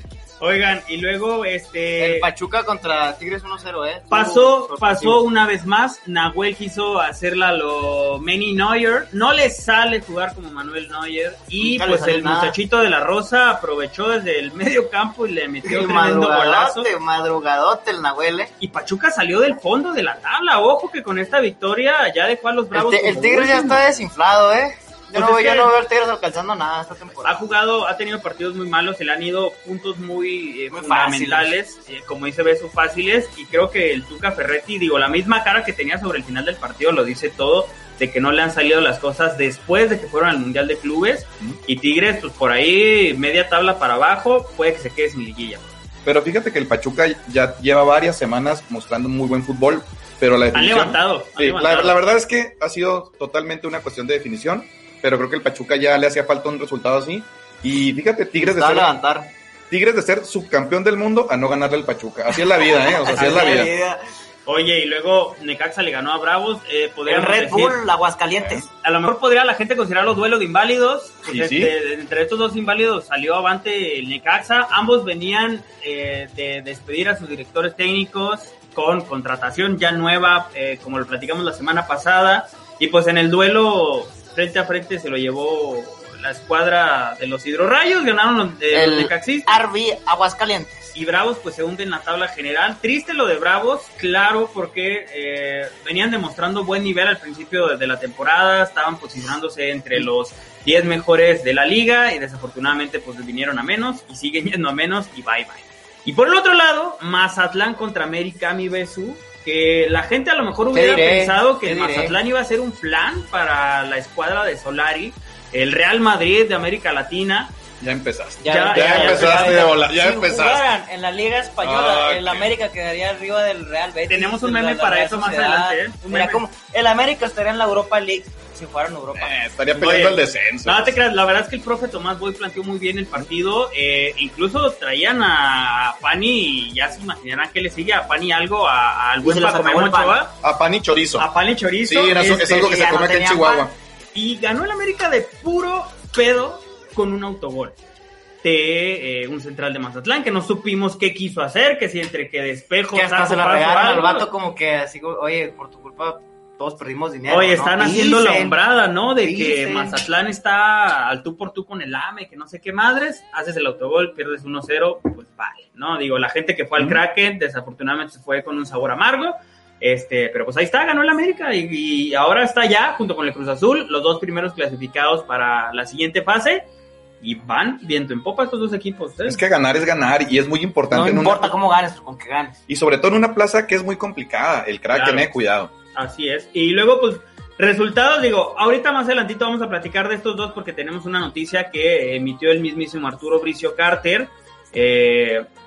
Oigan, y luego este El Pachuca contra Tigres 1-0, ¿eh? pasó, Sorpresivo. pasó una vez más. Nahuel quiso hacerla lo Manny Neuer. No le sale jugar como Manuel Neuer. Y Nunca le pues sale el nada. muchachito de la Rosa aprovechó desde el medio campo y le metió Y un tremendo golazo. madrugadote, madrugadote el Nahuel, ¿eh? Y Pachuca salió del fondo de la tabla. Ojo que con esta victoria ya dejó a los El, Bravos. Ti- el como Tigres ya último. está desinflado, ¿eh? Yo, Pues no, es veo- yo que- Ah, no veo al Tigres alcanzando nada esta ha temporada. jugado, ha tenido partidos muy malos, se le han ido puntos muy, eh, Muy fundamentales, eh, como dice Beso, fáciles, y creo que el Tuca Ferretti, digo, la misma cara que tenía sobre el final del partido lo dice todo, de que no le han salido las cosas después de que fueron al Mundial de Clubes, Ujú. y Tigres, pues por ahí, media tabla para abajo, puede que se quede sin liguilla. Pero fíjate que el Pachuca ya lleva varias semanas mostrando muy buen fútbol, pero la Han definición... levantado, han Sí, la, levantado. la verdad es que ha sido totalmente una cuestión de definición, pero creo que el Pachuca ya le hacía falta un resultado así. Y fíjate, pues Tigres de, Está a ser, levantar. Tigres de ser subcampeón del mundo a no ganarle al Pachuca. Así es la vida, ¿eh? O sea, así es la vida. Oye, y luego Necaxa le ganó a Bravos, eh, El podríamos Red decir- Bull, Aguascalientes. A lo mejor podría la gente considerarlo duelo de inválidos. Pues Y de- sí. de- de- entre estos dos inválidos salió avante el Necaxa. Ambos venían eh, de despedir a sus directores técnicos con contratación ya nueva, eh, como lo platicamos la semana pasada. Y pues en el duelo frente a frente se lo llevó la escuadra de los hidrorrayos, ganaron los, de El- los Necaxistas. Arby Aguascalientes. Y Bravos pues se hunde en la tabla general. Triste lo de Bravos, claro, porque eh, venían demostrando buen nivel al principio de, de la temporada, estaban posicionándose entre los 10 mejores de la liga y desafortunadamente pues vinieron a menos y siguen yendo a menos y bye bye. Y por el otro lado, Mazatlán contra América, mi Besu, que la gente a lo mejor hubiera diré? pensado que ¿Qué el diré? Mazatlán iba a ser un plan para la escuadra de Solari, el Real Madrid de América Latina. Ya empezaste. Ya- ya empezaste, hola, ya si empezaste. jugaran en la Liga Española, Ah, el qué- América quedaría arriba del Real Betis. Tenemos un de meme la para Real eso más Sociedad. adelante, ¿eh? Un Mira, meme. como el América estaría en la Europa League si jugara en Europa. Eh, estaría Oye, peleando el descenso. No te creas, la verdad es que el profe Tomás Boy planteó muy bien el partido. eh, incluso traían a Pani, y ya se imaginarán que le sigue a Pani algo, a, al buen se lo Paco acabó el Memo pan. Ochoa, A pan y chorizo. a Pani sí, Chorizo. era- es este, algo que ya se no come aquí en tenían Chihuahua. pan. Y ganó el América de puro pedo con un autogol de eh, un central de Mazatlán que no supimos qué quiso hacer, que si entre que despejo, que hasta taco, se la paso, regalan al algo. vato como que así, oye, por tu culpa todos perdimos dinero. Oye, ¿no? están haciendo la Dicen. hombrada, ¿no? De que Dicen. Mazatlán está al tú por tú con el AME, que no sé qué madres, haces el autogol, pierdes 1-0, pues vale, ¿no? Digo, la gente que fue al Mm. Kraken, desafortunadamente se fue con un sabor amargo, este, pero pues ahí está, ganó el América y, y ahora está ya, junto con el Cruz Azul, los dos primeros clasificados para la siguiente fase y van viento en popa estos dos equipos. ¿eh? Es que ganar es ganar y es muy importante. No en una- importa cómo ganes, con que ganes. y sobre todo en una plaza que es muy complicada. El crack, Claro. eh, cuidado. Así es. Y luego, pues, resultados, digo, ahorita más adelantito vamos a platicar de estos dos porque tenemos una noticia que emitió el mismísimo Arturo Bricio Carter. eh,